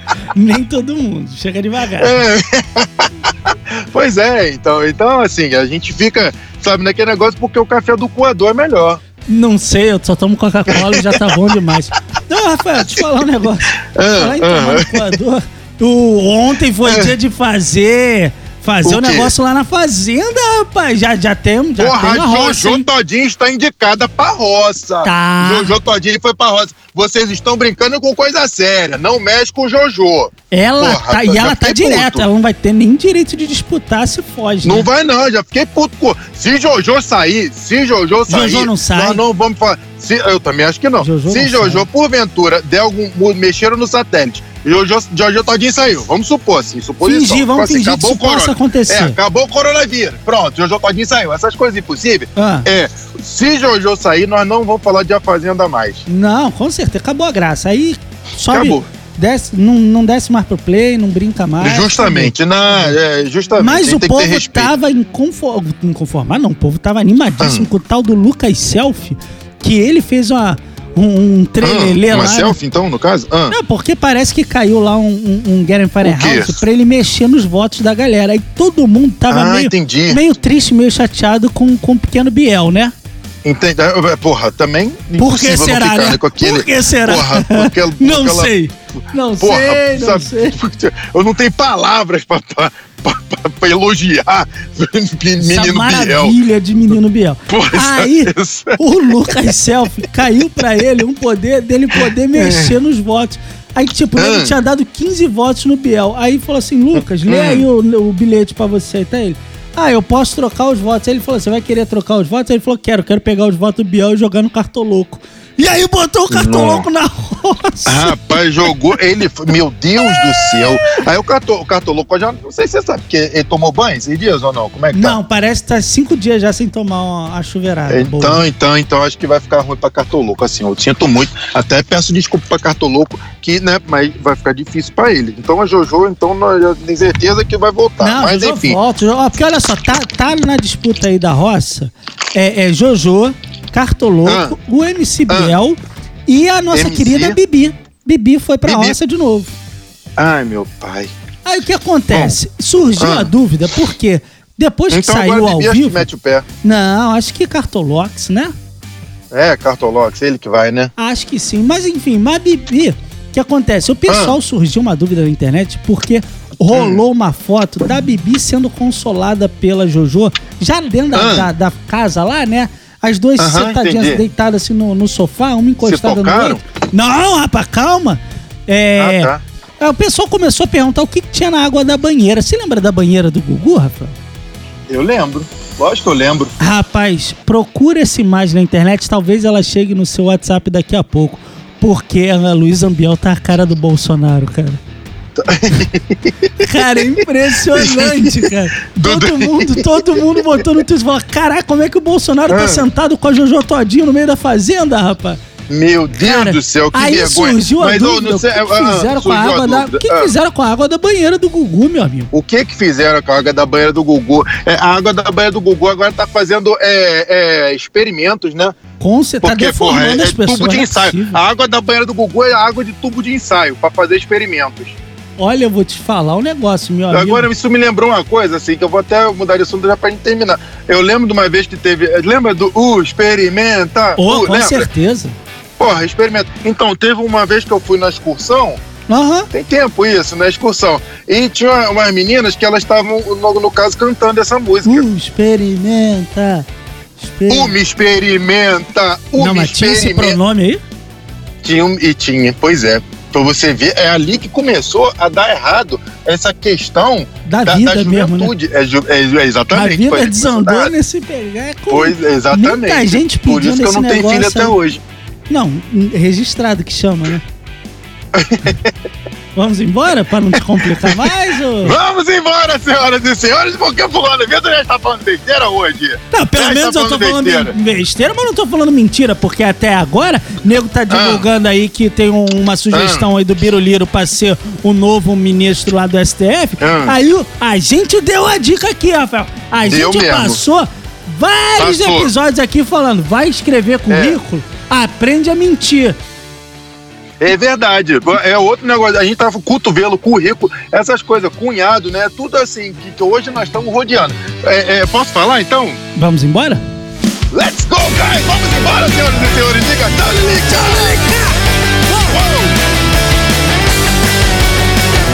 Nem todo mundo. Chega devagar. É. pois é, então, então, assim, a gente fica, sabe, naquele negócio porque o café do coador é melhor. Não sei, eu só tomo Coca-Cola e já tá bom demais. Não, Rafael, deixa eu falar um negócio. Falar em Ah, tomar ah. no coador. O, ontem foi É. dia de fazer. Fazer o, negócio lá na fazenda, rapaz. Já, já temos, já Porra, tem roça, Jojo hein? Todinho está indicada pra roça. Tá. Jojo Todinho foi pra roça. Vocês estão brincando com coisa séria. Não mexe com o Jojo. Ela Porra, tá, e ela tá puto. ela não vai ter nem direito de disputar se foge. Não né? vai não, já fiquei puto com... Se Jojo sair, se Jojo sair... Jojo não sai. Nós não vamos falar... Se, eu também acho que não. Jojo se não Jojo, sai. porventura, der algum... Mexeram no satélite. Jojo, Jojo Todinho saiu. Vamos supor, assim, suposição. Fingir, vamos Assim, fingir que acabou isso o corona. possa acontecer. É, acabou o coronavírus. Pronto, Jojo Todinho saiu. Essas coisas impossíveis. Ah, É, se Jojo sair, nós não vamos falar de A Fazenda mais. não, com certeza. Acabou a graça. Aí sobe, Acabou. desce, não, não desce mais pro play, não brinca mais. justamente, na, é, justamente. Mas o que povo tava inconfor... inconformado, não, o povo tava animadíssimo Ah. com o tal do Lucas Selfie, que ele fez uma, um, um trelelê Ah, uma lá. né? selfie, então, no caso? Ah. Não, porque parece que caiu lá um, um, um Get in Fire O quê? House pra ele mexer nos votos da galera. Aí todo mundo tava Ah, meio, entendi. meio triste, meio chateado com, com o pequeno Biel, né? Entendi. É, Porra, também. Por que não será, ficar, né? Com aquele, Por que será? Porra, porque, não aquela- sei. Não Porra, sei, não sabe, sei. Eu não tenho palavras pra, pra, pra, pra- elogiar Essa menino Biel. maravilha de menino Biel. Porra, Aí, isso- o Lucas Selfie caiu pra ele um poder dele poder mexer nos votos. Aí, tipo, ele Ah. tinha dado 15 votos no Biel. Aí falou assim: Lucas, lê Hum. aí o, o bilhete pra você. Tá ele. Ah, eu posso trocar os votos. Aí ele falou: Você vai querer trocar os votos? Aí ele falou: Quero, quero pegar os votos do Biel e jogar no cartoloco. E aí botou o cartoloco na roça. Rapaz, jogou. Ele. foi- Meu Deus do céu. Aí o, carto, o cartoloco já. Não sei se você sabe, porque ele tomou banho esses dias ou não? Como é que tá? Não, parece que tá cinco dias já sem tomar uma, a chuveirada. Então, boa. então, então acho que vai ficar ruim pra cartoloco. Assim, eu sinto muito. Até peço desculpa pra cartoloco, que, né, mas vai ficar difícil pra ele. Então a Jojo, então, nós já tem certeza que vai voltar. Não, mas Jojo enfim. volta. Porque olha só, tá, tá na disputa aí da roça é, é Jojo, Cartoloco, o MC Ah. Biel e a nossa MC. querida Bibi. Bibi foi pra Bibi. roça de novo. Ai, meu pai. Aí o que acontece? Surgiu ah. a dúvida, porque depois que Então saiu agora ao que vivo. mete o pé. Não, acho que Cartolox, né? É, Cartolox, ele que vai, né? Acho que sim. Mas enfim, mas Bibi, o que acontece? O Ah. pessoal surgiu uma dúvida na internet porque Hum. rolou uma foto da Bibi sendo consolada pela Jojo, já dentro Ah. da, da casa lá, né? As duas Aham, sentadinhas entendi. deitadas assim no, no sofá, uma encostada no outro. Não, rapaz, calma. É, Ah, tá. aí o pessoal começou a perguntar o que, que tinha na água da banheira. Você lembra da banheira do Gugu, Rafael? Eu lembro. Lógico que eu lembro. Rapaz, procura essa imagem na internet, talvez ela chegue no seu WhatsApp daqui a pouco. Porque a Luísa Ambiel tá a cara do Bolsonaro, cara. Cara, é impressionante, cara. Todo Dudu. mundo, todo mundo botou no Twitter Caraca, como é que o Bolsonaro tá Ah. sentado com a Jojo Todinho no meio da fazenda, rapaz? Meu Deus Cara, do céu, que aí vergonha. surgiu a Mas, dúvida, não sei- o que que ah, fizeram com a água da... O dúvida. que Ah. fizeram com a água da banheira do Gugu, meu amigo? O que que fizeram com a água da banheira do Gugu? É, a água da banheira do Gugu agora tá fazendo é, é, experimentos, né? Com você tá Porque, porra, deformando é, as é pessoas. tubo de é ensaio. A água da banheira do Gugu é água de tubo de ensaio pra fazer experimentos. Olha, eu vou te falar um negócio, meu amigo. Agora, isso me lembrou uma coisa, assim, que eu vou até mudar de assunto já pra gente terminar. Eu lembro de uma vez que teve. Lembra do U Experimenta? Oh, U, com lembra? certeza. Porra, experimenta. Então, teve uma vez que eu fui na excursão, Aham. tem tempo isso, na excursão. E tinha umas meninas que elas estavam, no, no caso, cantando essa música. Uh, experimenta. Experimenta. U me experimenta, U Não, mas tinha esse experimenta. pronome aí? Tinha, um- e tinha, pois é. Pra você ver, é ali que começou a dar errado essa questão Da, da, vida da mesmo, né? juventude. É, ju- é, é A exatamente. vida desandou nesse pegar. É com... Pois, exatamente. Muita gente Por isso que eu não tenho filho até hoje. Não, registrado que chama, né? Vamos embora pra não te complicar mais? Ou... Vamos embora, senhoras e senhores, porque o Fulano Vitor já está falando besteira hoje. Não, pelo Já menos está eu tô falando besteira. besteira. mas não tô falando mentira, porque até agora, nego tá divulgando aí que tem um- uma sugestão aí do Biruliro pra ser o novo ministro lá do STF. Ah. Aí o- a gente deu a dica aqui, Rafael. A Deu gente mesmo. passou vários Passou. episódios aqui falando, vai escrever currículo, aprende a mentir. É verdade. É outro negócio. A gente tava cotovelo, currículo, essas coisas, cunhado, né? Tudo assim, que, hoje nós estamos rodeando. É, é, posso falar então? Vamos embora? Let's go, guys! Vamos embora, senhoras e senhores. Diga tchau, Lilica!